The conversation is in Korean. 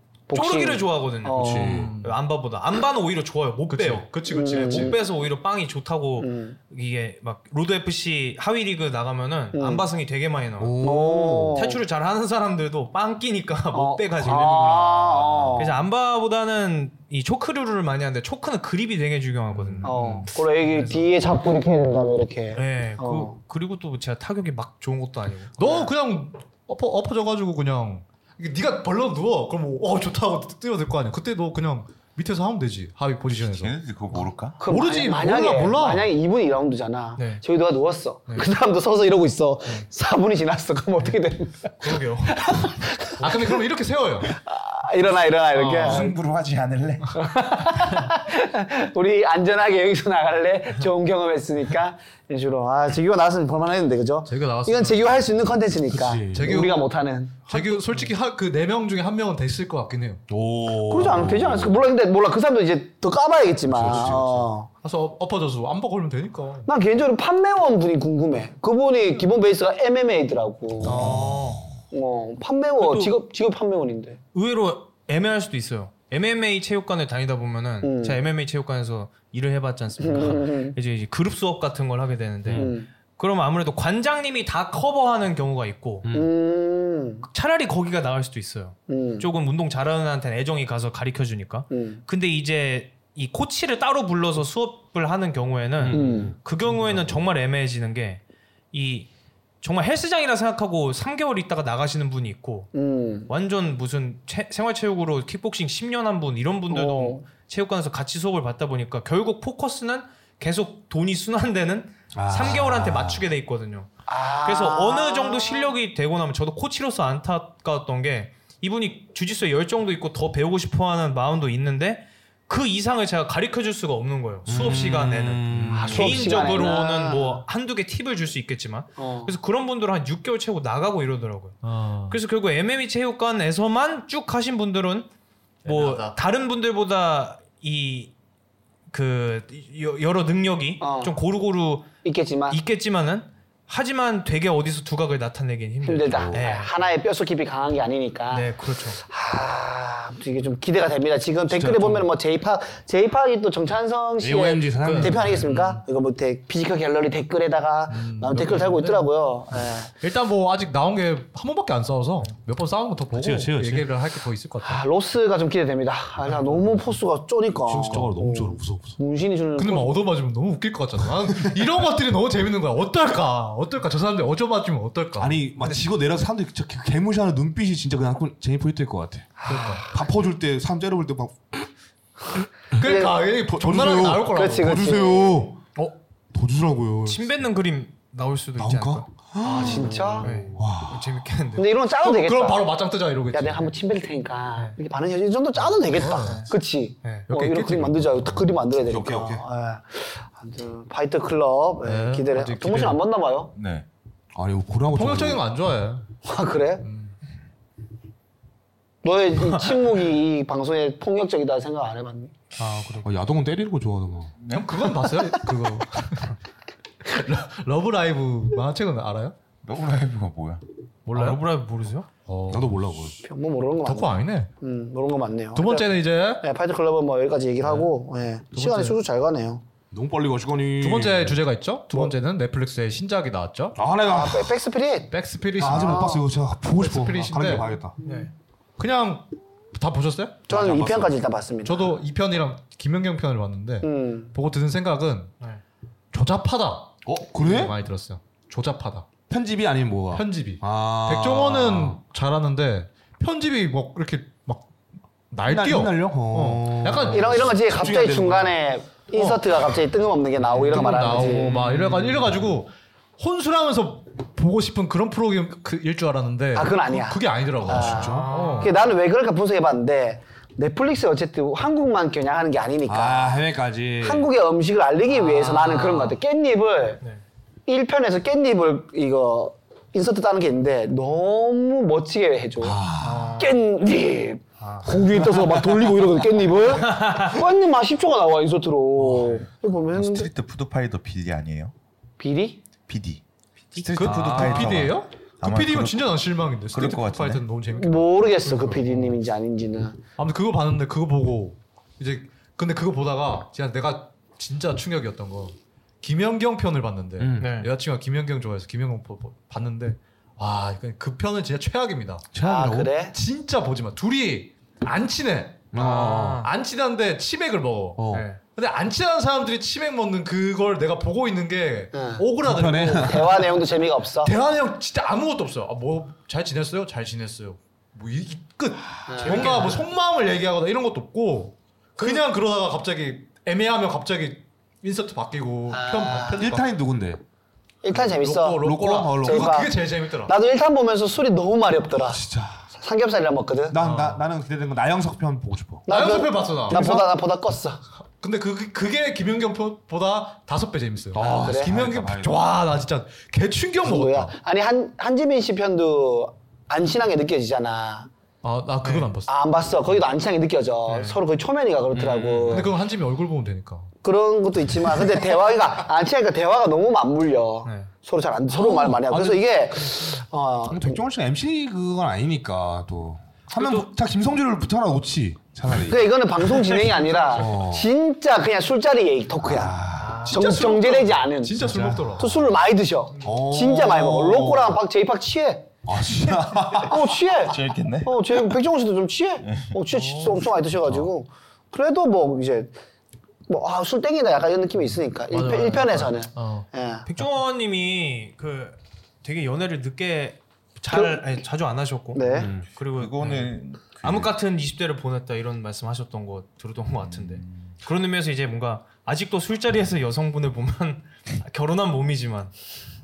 복싱. 쪼르기를 좋아하거든요. 음. 어. 그치. 음. 안바보다 안바는 오히려 좋아요. 못 빼요. 그치 그치 그치. 못 빼서 오히려 빵이 좋다고 음. 이게 막 로드 FC 하위 리그 나가면은 안바승이 되게 많이 나와. 요 음. 오. 탈출을 잘 하는 사람들도 빵 끼니까 못 어. 빼가지고. 아, 어. 그래서 안바보다는 이 초크류를 많이 하는데 초크는 그립이 되게 중요하거든요. 아, 음. 어. 그리고 여기 뒤에 잡고 이렇게 해야 된다며 이렇게. 네, 그, 어. 그리고 또 제가 타격이 막 좋은 것도 아니고. 너 그냥 엎어 엎어져가지고 그냥 이게 네가 벌러 누워 그럼 뭐, 어 좋다고 뛰어들 거 아니야 그때 너 그냥 밑에서 하면 되지 하위 포지션에서 걔네들 그거 모를까? 그 모르지, 만약에 몰라, 몰라. 만약에 2분이 2라운드잖아. 네. 저희 누가 누웠어. 그 사람도 서서 이러고 있어. 네. 4분이 지났어. 그럼 어떻게 되는 거야? 그러게요. 아 근데 그럼 이렇게 세워요 아, 일어나 일어나 이렇게. 승부로 하지 않을래? 우리 안전하게 여기서 나갈래? 좋은 경험 했으니까. 이런 식으로. 아, 재규가 나왔으면 볼만했는데, 그죠? 재규가 나왔으면- 이건 재규가 할 수 있는 컨텐츠니까. 재규- 우리가 못하는. 자기 솔직히 음. 그네 명 중에 한 명은 됐을 것 같긴 해요 어. 오. 그러지 않, 되지 않았을까? 몰라, 근데 몰라. 그 사람도 이제 더 까봐야겠지만. 어. 그래서 엎- 엎어져서 안버 걸면 되니까 난 개인적으로 판매원 분이 궁금해. 음. 그분이 기본 베이스가 MMA더라고. 어, 판매원, 아. 그래도- 직업, 직업 판매원인데. 의외로 애매할 수도 있어요. MMA 체육관을 다니다 보면은 음. 제가 MMA 체육관에서 일을 해봤지 않습니까? 이제, 이제 그룹 수업 같은 걸 하게 되는데 음. 그러면 아무래도 관장님이 다 커버하는 경우가 있고 음, 차라리 거기가 나을 수도 있어요. 음. 조금 운동 잘하는 애한테는 애정이 가서 가르쳐 주니까. 음. 근데 이제 이 코치를 따로 불러서 수업을 하는 경우에는 음. 그 경우에는 정말 애매해지는 게 이 정말 헬스장이라 생각하고 3개월 있다가 나가시는 분이 있고 음. 완전 무슨 체- 생활체육으로 킥복싱 10년 한 분 이런 어. 분들도 체육관에서 같이 수업을 받다 보니까 결국 포커스는 계속 돈이 순환되는 3개월한테 맞추게 돼 있거든요. 아. 그래서 어느 정도 실력이 되고 나면 저도 코치로서 안타까웠던 게 이분이 주짓수에 열정도 있고 더 배우고 싶어하는 마음도 있는데 그 이상을 제가 가르쳐 줄 수가 없는 거예요. 수업 시간에는 아, 수업 시간에는. 개인적으로는 뭐 한두 개 팁을 줄 수 있겠지만 어. 그래서 그런 분들은 한 6개월 채우고 나가고 이러더라고요. 아, 그래서 결국 MMA 체육관에서만 쭉 하신 분들은 뭐 다른 분들보다 이 그 여러 능력이 어. 아. 좀 고루고루 있겠지만. 있겠지만은 하지만 되게 어디서 두각을 나타내긴 힘들죠. 힘들다. 네. 하나의 뼛속 깊이 강한 게 아니니까. 네, 그렇죠. 아, 아무튼 이게 좀 기대가 됩니다. 지금 댓글에 보면 뭐 제이팍, 제이팍이 또 정찬성 씨의 AOMG 사장님. 대표 아니겠습니까? 음. 이거 뭐 대, 피지컬 갤러리 댓글에다가 나름 댓글 달고 있더라고요. 네. 예. 일단 뭐 아직 나온 게 한 번밖에 안 싸워서 몇 번 싸우는 거 더 보고 그치, 그치, 그치. 얘기를 할 게 더 있을 것 같아 아, 로스가 좀 기대됩니다. 아, 나 너무 포스가 쪼니까. 정신적으로 너무 좋아 무서워 무서워. 문신이 주는. 근데 막 포스. 얻어맞으면 너무 웃길 것 같잖아 난 이런 것들이 너무 재밌는 거야 어떨까 어떨까 저 사람들 얻어맞으면 어떨까 아니 막 지고 내려서 사람들이 진짜 그 개- 개무시하는 눈빛이 진짜 그냥 그건 제니 포인트일 것 같아. 밥 퍼줄 때 사람 째려볼 때막 그러니까 이게 더- 더 존나게 주세요. 나올 거라고 네. 그렇지, 그렇지. 주세요. 어? 더 주더라고요. 침 뱉는 그림 나올 수도 있지 나올까? 않을까? 아 진짜? 네. 와. 재밌게 했는데. 근데 이런 짜도 되겠다. 그럼 바로 맞짱 뜨자 이러겠지. 야 내가 한번 침 뱉을 테니까 이렇게 반응해줘 이 정도 짜도 되겠다 그치 네, 어, 이런 그림 만들자 딱 그림 만들어야 되니까 오케이, 오케이. 예. 아무튼 파이터 클럽 예, 네, 기대를 아직 동호 씨안 기대. 봤나 봐요 네. 아니 이거 보라고. 폭력적인 거 안 좋아해. 아 그래? 너의 이 침묵이 이 방송에 폭력적이다 생각 안 해봤니? 아 그래. 아, 야동은 때리는 거 좋아하더만. 네? 형 그건 봤어요? 그거. 러, 브 라이브 만화책은 알아요? 러브라이브가 뭐야? 아, 러브라이브 모르세요? 어. 나도 몰라 그걸. 뭐 모르는 거 맞네 덕후 아니네. 음, 모르는 거 맞네요 두 번째는 이제 네, 파이터 클럽은 뭐 여기까지 얘기를 하고 예. 시간이 쑥쑥 잘 가네요 너무 빨리 가시거니. 예, 두 번째 주제가 있죠. 두 번째는 넷플릭스의 신작이 나왔죠. 뭐? 아 하나가. 아 백- 백스피릿 백스피릿. 아, 아직 못 봤어 이거 제가 보고 싶어. 아, 스프릿인데. 가는 길 봐야겠다. 네. 그냥 다 보셨어요? 저는 안 2편까지 일단 봤습니다 저도 이 편이랑 김연경 편을 봤는데 음. 보고 드는 생각은 네. 조잡하다. 어 그래? 네, 많이 들었어요. 조잡하다. 편집이 아닌 뭐가? 편집이. 아. 백종원은 잘하는데 편집이 뭐 이렇게 막 날뛰어. 날려. 어. 약간 이런 이런 거지 집중이 안 갑자기 되는구나. 중간에 인서트가 갑자기 뜬금없는 게 나오고 이런 거 어. 뜬금 말하는 나오고 거지 음. 막 이래가 이래가지고 혼술하면서 보고 싶은 그런 프로그램 그일 줄 알았는데 아, 그건 아니야. 그, 게 아니더라고. 요 진짜. 어. 그게 나는 왜 그럴까 분석해봤는데 넷플릭스 어쨌든 한국만 겨냥하는 게 아니니까 아 해외까지. 네. 한국의 음식을 아. 알리기 위해서 나는 그런 것 같아. 깻잎을 네. 1편에서 깻잎을 이거 인서트 따는 게 있는데 너무 멋지게 해줘. 아. 깻잎 고기에 떠서 막 돌리고 이러거든 깻잎을 깻잎 맛 10초가 나와 어. 인서트로. 이거 보면 했는데 스트리트 푸드파이터 PD 아니에요? 비리? PD. 그, 그 파이터가 PD예요? 그 아, 아마 PD면 그럴- 진짜 난 실망인데. 스테이트 것 같은데. 파이터는 너무 재밌게. 모르겠어 그 PD님인지 아닌지는. 아무튼 그거 봤는데 그거 보고 이제 근데 그거 보다가 진짜 내가 진짜 충격이었던 거 김연경 편을 봤는데 음. 네. 여자친구가 김연경 좋아해서 김연경 보- 보- 봤는데 와 이건 그 편은 진짜 최악입니다. 아 그래? 진짜 보지 마. 둘이 안 친해. 아. 안 친한데 치맥을 먹어. 어. 네. 근데 안 친한 사람들이 치맥 먹는 그걸 내가 보고 있는 게 응. 오그라드는 거. 대화 내용도 재미가 없어. 대환이 형 진짜 아무것도 없어요. 아, 뭐잘 지냈어요? 잘 지냈어요. 뭐이끝 네. 뭔가 뭐 속마음을 얘기하거나 이런 것도 없고 그냥 그러다가 갑자기 애매하면 갑자기 인서트 바뀌고 아. 편 편집 1탄이 누군데? 일단 재밌어. 바뀌고 로꼬 로꼬랑? 어, 로꼬 로꼬. 그거 그게 제일 재밌더라. 나도 1탄 보면서 술이 너무 말이 아, 없더라. 진짜. 삼겹살이랑 먹거든. 난 나 나는 기대된 거 나영석 편 보고 싶어. 나 나영석 그- 편 어. 봤어, 나. 나 보다 나 보다 껐어. 근데 그 그게 김연경 보다 다섯 배 재밌어요. 아, 그래? 김연경 다행이다, 다행이다. 와나 진짜 개 충격 뭐야? 먹었다. 아니 한 한지민 씨 편도 안친한 게 느껴지잖아. 아나 그건 안 봤어. 아, 안 봤어. 거기도 안친한 게 느껴져. 서로 거의 초면이가 그렇더라고. 네. 음. 근데 그건 한지미 얼굴 보면 되니까. 그런 것도 있지만 근데 대화가 안친하니까 대화가 너무 맞물려. 네. 서로 잘 안 어, 서로 말 많이 하고. 그래서 이게 어 근데 백종원 씨가 MC 그건 아니니까 또 하면 자 김성주를 붙여라 놓지 차라리. 그러니까 이거는 방송 진행이 아니라 어. 진짜 그냥 술자리 얘기 토크야. 아, 정, 정제되지 않은. 진짜 술 먹더라. 또 술을 많이 드셔. 오. 진짜 많이 먹어. 로꼬랑 박 제이팍 취해. 아 진짜. 어 취해. 재밌겠네. 어, 제 백종원 씨도 좀 취해. 네. 어, 취해 진짜 엄청 많이 어. 드셔가지고. 그래도 뭐 이제 뭐 아 술 땡기다 약간 이런 느낌이 있으니까 맞아, 맞아. 일편에서는 어. 예. 백종원님이 그 되게 연애를 늦게 잘 아니, 자주 안 하셨고. 네. 그리고 그거는 그- 암흑 같은 20대를 보냈다 이런 말씀하셨던 거 들었던 것 같은데 음. 그런 의미에서 이제 뭔가 아직도 술자리에서 여성분을 보면 결혼한 몸이지만